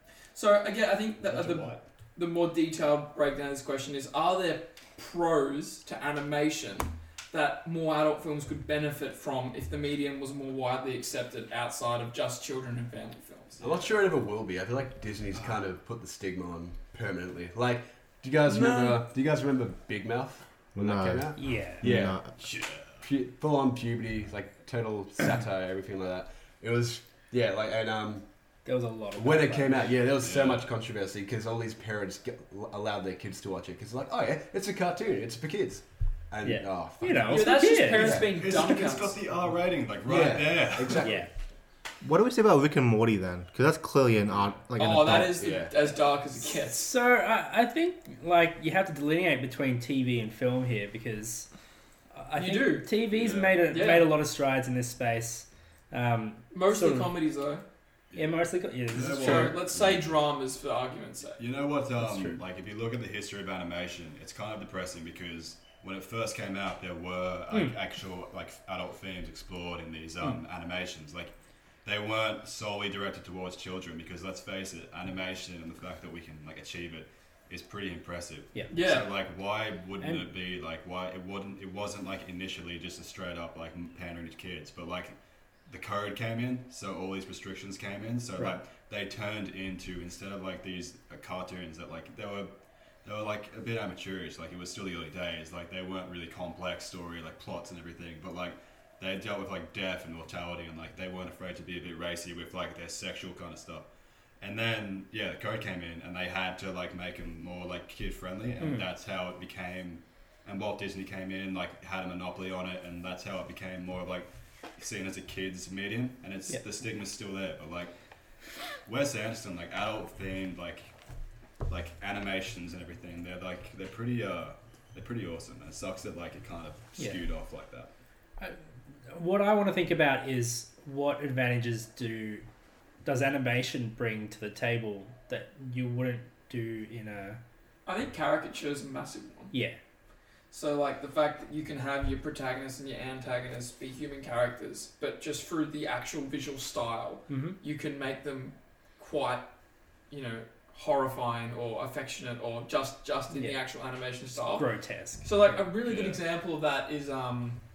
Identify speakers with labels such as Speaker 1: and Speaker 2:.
Speaker 1: So again, I think that
Speaker 2: Bunch
Speaker 1: the
Speaker 2: of white.
Speaker 1: the more detailed breakdown of this question is are there pros to animation that more adult films could benefit from if the medium was more widely accepted outside of just children and family films?
Speaker 3: I'm not sure it ever will be. I feel like Disney's kind of put the stigma on permanently. Like, do you guys
Speaker 4: No.
Speaker 3: remember? Do you guys remember Big Mouth when
Speaker 5: No.
Speaker 3: that came out?
Speaker 6: Yeah.
Speaker 3: Yeah,
Speaker 5: No.
Speaker 3: pu- full on puberty, like total satire, everything like that. It was yeah, like and um,
Speaker 6: There was a lot of
Speaker 3: when
Speaker 6: that,
Speaker 3: it
Speaker 6: like-
Speaker 3: came out, yeah, there was so
Speaker 2: Yeah.
Speaker 3: much controversy because all these parents get, allowed their kids to watch it because like, oh yeah, it's a cartoon, it's for kids, and
Speaker 6: Yeah.
Speaker 3: oh, fuck.
Speaker 6: You know,
Speaker 1: Yeah,
Speaker 6: it's
Speaker 1: that's
Speaker 6: for
Speaker 1: just
Speaker 6: kids.
Speaker 1: parents
Speaker 3: Yeah.
Speaker 1: being
Speaker 2: It's,
Speaker 1: dumb
Speaker 2: it's got
Speaker 1: cunts.
Speaker 2: the R rating, like right
Speaker 3: Yeah.
Speaker 2: there.
Speaker 3: exactly.
Speaker 6: Yeah.
Speaker 5: What do we say about Rick and Morty then? Because that's clearly an art. Like an
Speaker 1: Oh, that
Speaker 5: adult-
Speaker 1: is the,
Speaker 3: yeah.
Speaker 1: as dark as it gets.
Speaker 6: So I, I think like you have to delineate between TV and film here because I I
Speaker 1: You
Speaker 6: think
Speaker 1: do.
Speaker 6: TV's
Speaker 2: Yeah.
Speaker 6: made a
Speaker 1: Yeah.
Speaker 6: made a lot of strides in this space. Um,
Speaker 1: Mostly
Speaker 6: Sort of.
Speaker 1: comedies though.
Speaker 6: yeah, mostly. co- Yeah, this
Speaker 2: Yeah,
Speaker 6: is
Speaker 2: well-
Speaker 6: true.
Speaker 1: So let's say dramas for argument's sake.
Speaker 2: You know what?
Speaker 6: That's true.
Speaker 2: Um, like, if you look at the history of animation, it's kind of depressing because when it first came out, there were like
Speaker 6: Hmm.
Speaker 2: actual like adult themes explored in these um, animations. Like, they weren't solely directed towards children because let's face it, animation and the fact that we can like achieve it is pretty impressive.
Speaker 1: Yeah.
Speaker 2: So like, why wouldn't
Speaker 6: And-
Speaker 2: it be like? Why it wouldn't? It wasn't like initially just a straight up like pandering to kids, but like the code came in, so all these restrictions came in, so
Speaker 6: Right.
Speaker 2: like they turned into instead of like these uh, cartoons that like they were. They were like a bit amateurish, like it was still the early days. Like they weren't really complex story, like plots and everything. But like they dealt with like death and mortality, and like they weren't afraid to be a bit racy with like their sexual kind of stuff. And then yeah, the code came in, and they had to like make them more like kid friendly,
Speaker 6: Mm.
Speaker 2: and that's how it became. And Walt Disney came in, like had a monopoly on it, and that's how it became more of like seen as a kids medium. And it's
Speaker 6: Yeah.
Speaker 2: the stigma's still there, but like Wes Anderson, like adult themed, like like animations and everything, they're like they're pretty uh they're pretty awesome. And it sucks that like it kind of
Speaker 6: Yeah.
Speaker 2: skewed off like that.
Speaker 6: What I want to think about is what advantages do does animation bring to the table that you wouldn't do in a
Speaker 1: I think caricature's a massive one.
Speaker 6: yeah
Speaker 1: So, like the fact that you can have your protagonist and your antagonist be human characters, but just through the actual visual style,
Speaker 6: mm-hmm.
Speaker 1: you can make them quite, you know, horrifying or affectionate or just just in the
Speaker 6: Yeah.
Speaker 1: actual animation style.
Speaker 6: grotesque.
Speaker 1: So, like a really good
Speaker 2: Yeah.
Speaker 1: example of that is um,